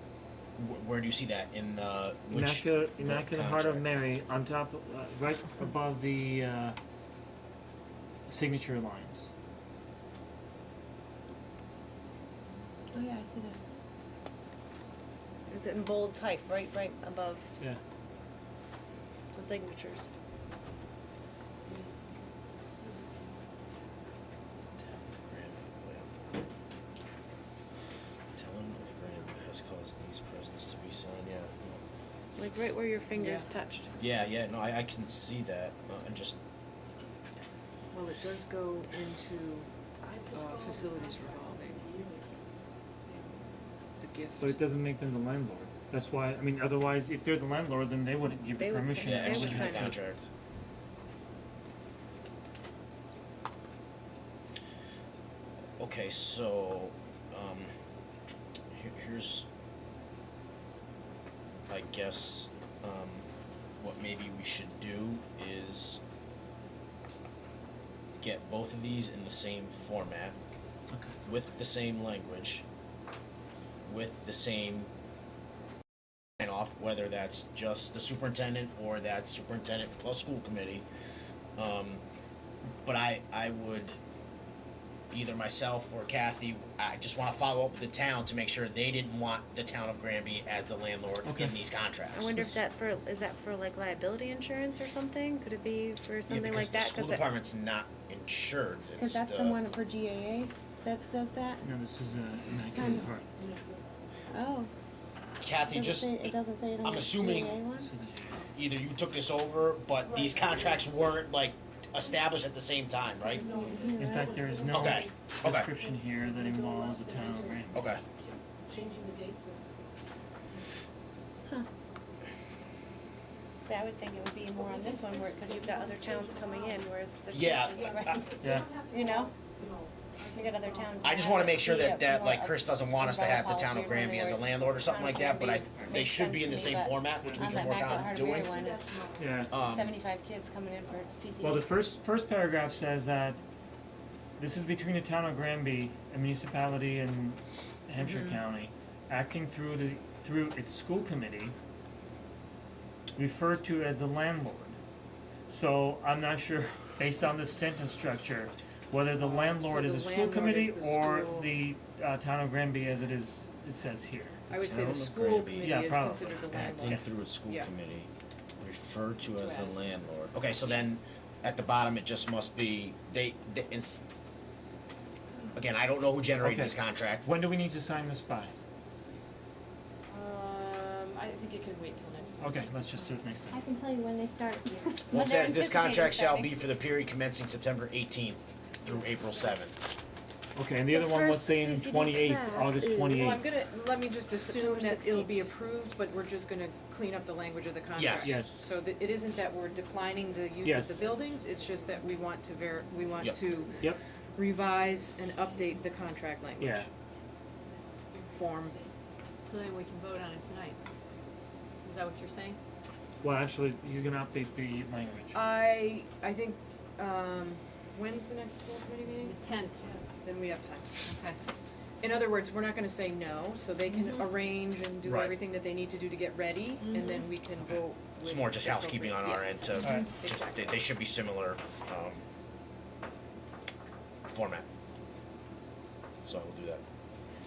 Wh- where do you see that in uh, which Immaculate, the Immaculate Heart of contract? Mary on top, of- uh, right above the uh, signature lines. Oh yeah, I see that. It's in bold type, right, right above Yeah. the signatures. Granby, yeah. Town of Granby has caused these presents to be signed. Yeah. no. Like right where your fingers Yeah. touched. Yeah, yeah. No, I, I can see that. Uh, and just Well, it does go into uh, facilities revolving, the gift. But it doesn't make them the landlord. That's why, I mean, otherwise, if they're the landlord, then they wouldn't give They you would permission. yeah, They would execute the sign it. contract. Okay, so um, here, here's, I guess, um, what maybe we should do is get both of these in the same format Okay. with the same language, with the same sign off, whether that's just the superintendent or that's superintendent plus school committee. Um, but I, I would, either myself or Kathy, I just wanna follow up with the town to make sure they didn't want the town of Granby as the landlord Okay. in these contracts. I wonder if that for, is that for like liability insurance or something? Could it be for something Yeah, like because that? the school uh, department's not insured, Cause it's that's the the- one for GAA that says that? No, this is a Immaculate Time. Heart. Oh. Kathy, doesn't just, say- It doesn't say it on I'm the assuming- GAA one? This is a- either you took this over, but these contracts weren't like established at the same time, right? In fact, there is no Okay, okay, description here that involves the town of Granby. okay. Changing the dates of. See, I would think it would be more on this one where, cause you've got other towns coming in, whereas the. Yeah, chances are- I, Yeah. You know? We got other towns. I just wanna make sure that, that, like, Chris doesn't want us to have the town of Umbrella Granby as a policy or landlord or something like that, but I, something, or they should be in the makes same sense to me, format, which we On can that work back of the on Heart of Mary doing. one, it's Yeah. Um, seventy-five kids coming in for CCD. Well, the first, first paragraph says that this is between the town of Granby, a municipality in Hampshire Mm-hmm. County, acting through the, through its school committee, referred to as the landlord. So I'm not sure, based on this sentence structure, whether the landlord So is the a school landlord committee is the or school. the, uh, town of Granby as it is, it says here. I would say Town the of school Granby. committee Yeah, is probably. considered a Acting landlord. through its school Yeah. committee, referred to as the as. landlord. Okay, so then, at the bottom, it just must be, they, they, it's, again, I don't know who generated Okay. this contract. When do we need to sign this by? Um, I think it can wait till next time. Okay, let's just do it next I time. can tell you when they start. Well, When it they're says this anticipating contract shall starting. be for the period commencing September eighteenth through April seventh. Okay, and the The other one was first saying CCD twenty-eighth, class August is- Well, I'm twenty-eighth. Well, I'm gonna, let me just assume September that it'll 16th. be approved, but we're just gonna clean up the language of the contract. Yes. Yes. So that, it isn't that we're declining the use Yes. of the buildings, it's just that we want to ver, we want Yep. to Yep, revise and update the contract language. yeah. Form. So then we can vote on it tonight. Is that what you're saying? Well, actually, he's gonna update the language. Uh, I, I think, um, when's the next school committee The meeting? tenth, Then we have time. okay. In other words, we're not gonna say no, so they can arrange and do Right. everything that they need to do to get ready, and then we can Okay. vote with. It's more just housekeeping on our Yeah. end to, Alright. just, they, Exactly. they should be similar, um, format. So we'll do that.